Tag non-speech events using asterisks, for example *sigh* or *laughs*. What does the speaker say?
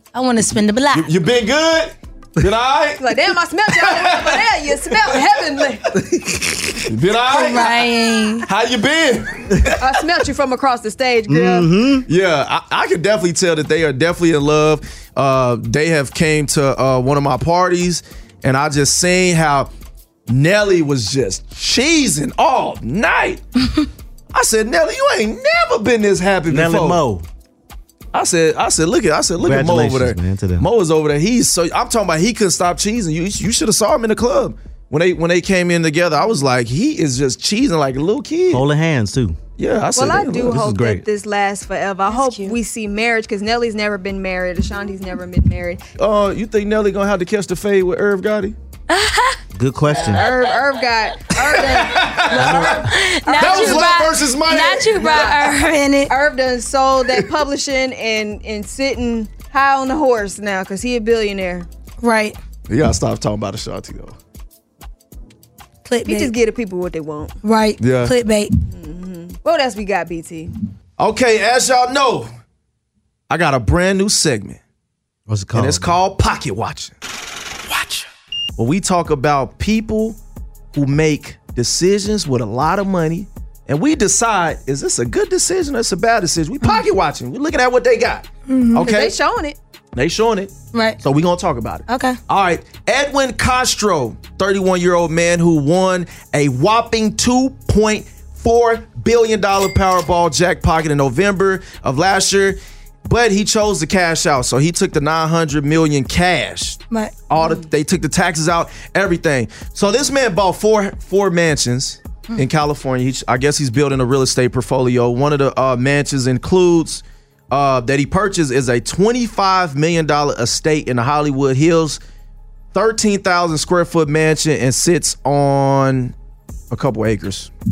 I wanna spend the block. You been good? Been all right? *laughs* Like damn, I smelled you over there. You smelled heavenly. You Been all right? How you been? I smelled you from across the stage, girl. Mm-hmm. Yeah, I, I can definitely tell that they are definitely in love. Uh, they have came to uh, one of my parties, and I just seen how Nelly was just cheesing all night. *laughs* I said, Nelly, you ain't never been this happy Nelly before. Moe. I said, I said, look at, I said, look at Mo over there. Congratulations, man, to them. Mo is over there. He's so I'm talking about he couldn't stop cheesing. You you should have saw him in the club when they when they came in together. I was like, he is just cheesing like a little kid. Holding hands too. Yeah, I said, well, I "Damn, do this is hope great." that this lasts forever. I hope we see marriage because Nelly's never been married. Ashanti's never been married. Uh, you think Nelly gonna have to catch the fade with Irv Gotti? Good question. Irv, Irv got Irv Not That you was Love brought- versus Money. not you brought Irv in it. Irv done sold Oh, that publishing and and sitting high on the horse now because he a billionaire. Right. You gotta stop talking about Ashanti though. He just give the people what they want. Right. Yeah. Clickbait. What else we got, BT? Okay, as y'all know, I got a brand new segment. What's it called? And it's called Pocket Watching. Watch. Where we talk about people who make decisions with a lot of money, and we decide is this a good decision or it's a bad decision. We pocket watching. We looking at what they got. 'Cause Okay. they showing it. They showing it. Right. So we gonna talk about it. Okay. All right. Edwin Castro, 31 year old man who won a whopping 2.4 billion dollar Powerball jackpot in November of last year, but he chose to cash out. So he took the 900 million cash. Right. All the, they took the taxes out, everything. So this man bought four four mansions Hmm. in California. He, I guess he's building a real estate portfolio. One of the uh, mansions includes uh, that he purchased is a twenty five million dollar estate in the Hollywood Hills, thirteen thousand square foot mansion, and sits on a couple acres.